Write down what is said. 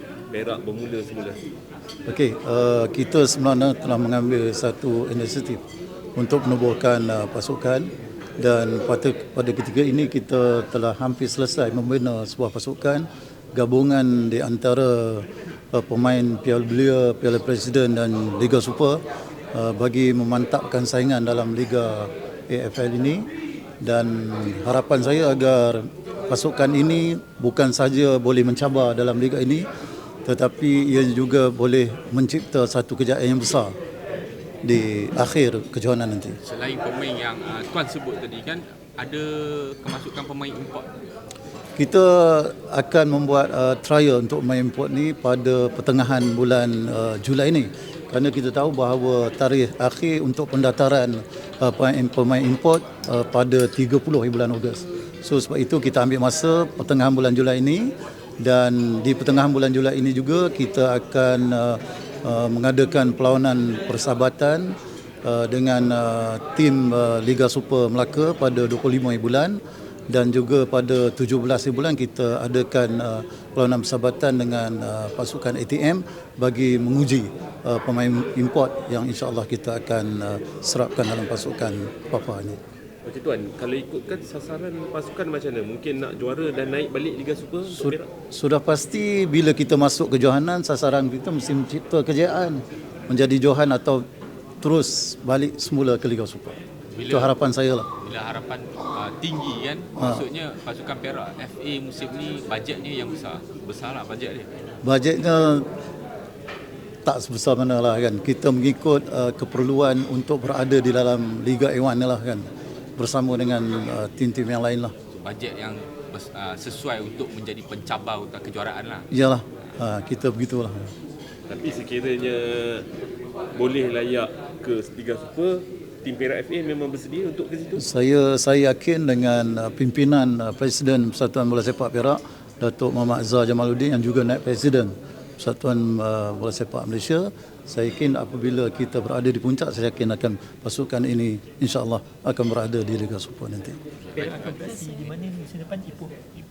Perak bermula semula. Okey, uh, kita sebenarnya telah mengambil satu inisiatif untuk menubuhkan uh, pasukan dan pada pada ketika ini kita telah hampir selesai membina sebuah pasukan gabungan di antara uh, pemain Piala Belia, Piala Presiden dan Liga Super uh, bagi memantapkan saingan dalam Liga AFL ini dan harapan saya agar pasukan ini bukan saja boleh mencabar dalam liga ini tetapi ia juga boleh mencipta satu kejayaan yang besar di akhir kejohanan nanti. Selain pemain yang uh, Tuan sebut tadi kan ada kemasukan pemain import. Kita akan membuat uh, trial untuk pemain import ni pada pertengahan bulan uh, Julai ini kerana kita tahu bahawa tarikh akhir untuk pendaftaran uh, pemain, import uh, pada 30 bulan Ogos. So sebab itu kita ambil masa pertengahan bulan Julai ini dan di pertengahan bulan Julai ini juga kita akan uh, uh, mengadakan perlawanan persahabatan uh, dengan uh, tim uh, Liga Super Melaka pada 25 bulan dan juga pada 17 bulan kita adakan uh, perlawanan persahabatan dengan uh, pasukan ATM bagi menguji uh, pemain import yang insya-Allah kita akan uh, serapkan dalam pasukan Papua ini. Macam Tuan, kalau ikutkan sasaran pasukan macam mana? Mungkin nak juara dan naik balik Liga Super Sud- Perak? Sudah pasti bila kita masuk ke Johanan sasaran kita mesti mencipta kejayaan menjadi Johan atau terus balik semula ke Liga Super. Itu harapan saya lah. Bila harapan uh, tinggi kan maksudnya pasukan Perak FA musim ni bajetnya yang besar. Besarlah bajet dia. Bajetnya tak sebesar mana lah kan. Kita mengikut uh, keperluan untuk berada di dalam Liga A1 ni lah kan. Bersama dengan uh, tim-tim yang lain lah. So, bajet yang bes- uh, sesuai untuk menjadi pencabar untuk kejuaraan lah. Iyalah, uh, kita begitulah. Tapi sekiranya boleh layak ke Liga Super, tim Perak FA memang bersedia untuk ke situ? Saya saya yakin dengan uh, pimpinan uh, Presiden Persatuan Bola Sepak Perak Datuk Muhammad Azhar Jamaluddin yang juga naik Presiden Persatuan uh, Bola Sepak Malaysia. Saya yakin apabila kita berada di puncak saya yakin akan pasukan ini insya-Allah akan berada di Liga Super nanti. Perak akan berlatih di mana musim depan Ipoh.